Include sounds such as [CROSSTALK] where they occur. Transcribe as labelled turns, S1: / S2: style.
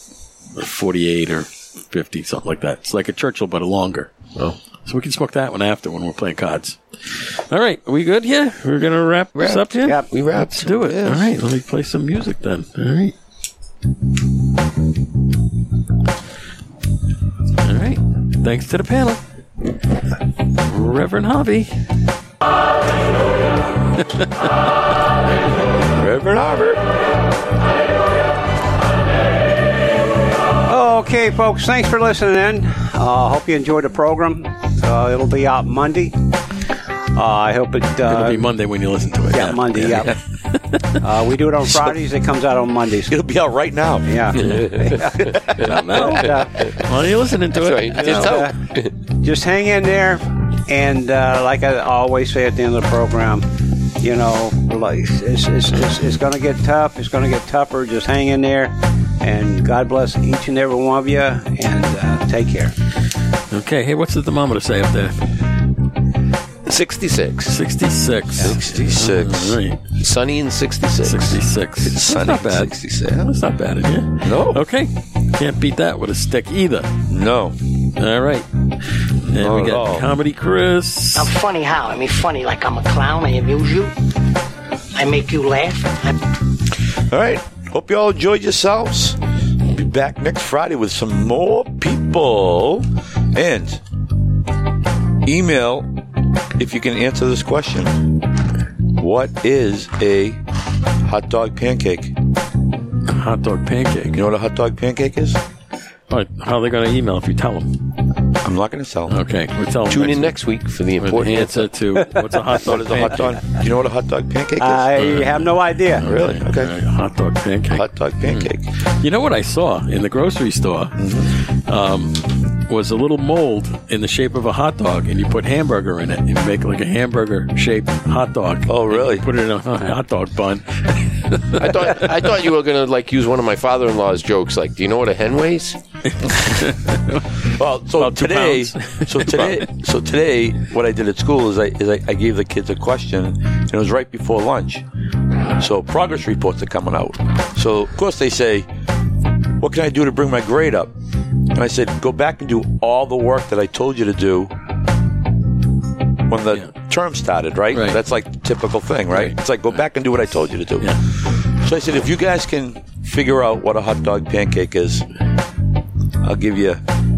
S1: 48 or 50, something like that. It's like a Churchill, but a longer.
S2: Oh.
S1: So we can smoke that one after when we're playing cards. All right, are we good here? We're going to wrap this up here?
S3: Yep.
S2: We wrapped.
S1: Let's do it. All right, let me play some music then. All right. All right. Thanks to the panel. Reverend Hobby.
S4: Reverend Harbor.
S3: Okay, folks, thanks for listening in. Uh, hope you enjoyed the program. Uh, it'll be out Monday. Uh, I hope it. Uh,
S1: It'll be Monday when you listen to it.
S3: yeah, Monday. Yeah.
S1: [LAUGHS]
S3: uh, we do it on Fridays. It comes out on Mondays.
S4: It'll be out right now.
S3: Yeah.
S1: Monday.
S4: [LAUGHS]
S3: Uh,
S1: Why are you listening to
S2: That's
S1: it?
S2: right.
S1: You
S2: It's
S1: know,
S2: [LAUGHS] out.
S3: just hang in there. And uh, like I always say at the end of the program, you know, like, it's, it's, it's, it's going to get tough. It's going to get tougher. Just hang in there. And God bless each and every one of you. And uh, take care.
S1: Okay, hey, what's the thermometer say up there?
S2: 66.
S1: 66.
S4: 66.
S1: All right,
S2: Sunny and 66.
S1: 66. It's
S4: sunny
S1: not bad.
S4: 66.
S1: That's not bad, is it?
S4: No.
S1: Okay. Can't beat that with a stick either.
S4: No.
S1: All right. And
S4: Not
S1: we
S4: at
S1: got
S4: all.
S1: Comedy Chris.
S5: I'm funny how? I mean, funny like I'm a clown. I amuse you. I make you laugh. I-
S4: All right. Hope you all enjoyed yourselves. Be back next Friday with some more people. And email if you can answer this question. What is a hot dog pancake? You
S1: Hot dog pancake.
S4: know what a hot dog pancake is?
S1: All right, how are they going to email if you tell them?
S4: I'm not going to tell.
S1: Okay, we tell them.
S2: Tune in next week for the
S1: week with the
S2: important answer.
S1: answer to what's a hot
S4: [LAUGHS] What
S1: dog
S4: is a hot
S1: pancake?
S4: dog? You know what a hot dog pancake is?
S3: I have no idea.
S4: really?
S1: All
S4: Okay.
S1: right, hot dog pancake.
S4: Hot dog pancake.
S1: You know what I saw in the grocery store um, was a little mold in the shape of a hot dog, and you put hamburger in it, and you make like a hamburger-shaped hot dog.
S4: Oh, really?
S1: You put it in a hot dog bun.
S2: I thought I thought you were gonna like use one of my father-in-law's jokes. Like, do you know what a hen weighs?
S4: Well, so
S1: About two
S4: today,
S1: pounds.
S4: [LAUGHS] so today, so today, what I did at school is I is I, I gave the kids a question, and it was right before lunch. So progress reports are coming out. So of course they say, "What can I do to bring my grade up?" And I said, "Go back and do all the work that I told you to do when the term started." Right?
S1: Right.
S4: That's like typical thing, right?
S1: Right.
S4: It's like go back and do what I told you to do.
S1: Yeah.
S4: So I said, if you guys can figure out what a hot dog pancake is, I'll give you,